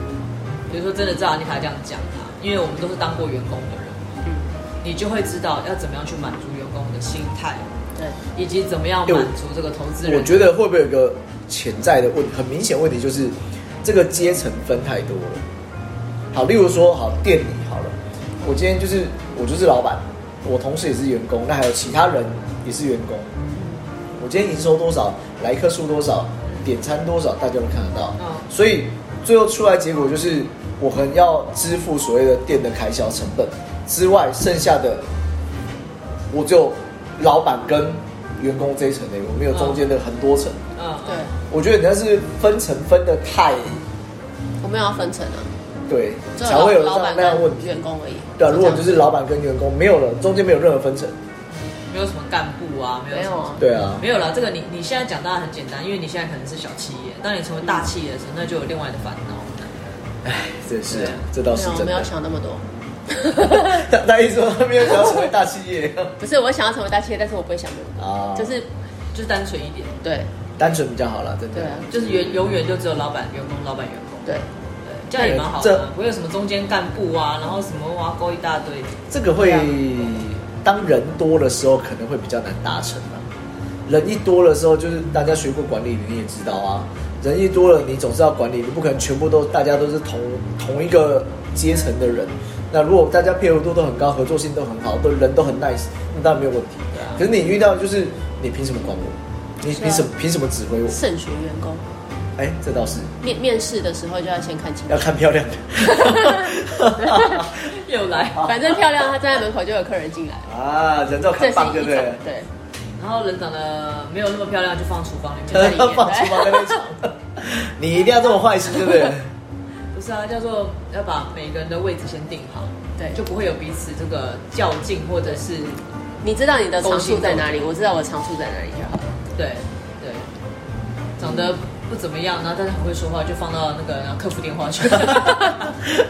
比如说真的照妮卡这样讲他，因为我们都是当过员工的人，嗯嗯，你就会知道要怎么样去满足员工的心态，对，以及怎么样哎满我足这个投资人。我觉得会不会有个潜在的问，很明显问题就是这个阶层分太多了。好，例如说，好店里好了，我今天就是我就是老板，我同事也是员工，那还有其他人也是员工。我今天营收多少，来客数多少，点餐多少，大家都看得到。嗯所以最后出来结果就是，我很要支付所谓的店的开销成本之外，剩下的我就老板跟员工这一层的，我没有中间的很多层。嗯，对，我觉得你要是分层分的太我们要分层啊，对，只才有会有老那板那样问跟题。员工而已。对啊，如果就这是样老板跟员工没有了，中间没有任何分层。没有什么干部啊，没有没什有么啊，对啊，没有啦，这个你你现在讲当然很简单，因为你现在可能是小企业，当你成为大企业的时候，那就有另外的烦恼。唉，这哎是对啊这倒哎没是有，我真们要的。想那么多。他 他一说他没有想要成为大企业不是，我想要成为大企业，但是我不会想那么啊，多， 就是就是单纯一点，对单纯比较好了，真的。对啊，就是远永远就只有老板、员工、老板、员工，对，对，这样也蛮好这的，不会有什么中间干部啊，然后什么挖沟一大堆。这个会对啊当人多的时候可能会比较难达成啊。人一多的时候，就是大家学过管理，你也知道啊。人一多了，你总是要管理，你不可能全部都大家都是同同一个阶层的人。那如果大家配合度都很高，合作性都很好，都人都很 nice，那当然没有问题。对啊可是你遇到就是你凭什么管我？你是啊凭什么凭什么指挥我？慎选员工。哎，这倒是面面试的时候就要先看清楚要，看漂 亮 的又来，反正漂亮，她站在门口就有客人进来，啊，人造这看是棒，对一不种对？对，然后人长得没有那么漂亮，就放厨房里面，在里面放厨房在那边藏， 你一定要这么坏心，对不对？不是啊，叫做要把每个人的位置先定好，对就不会有彼此这个较劲或者是你知道你的长处在哪里，我知道我长处在哪里就好了。对对，长得不怎么样，然后但是很会说话，就放到那个客服电话去，对不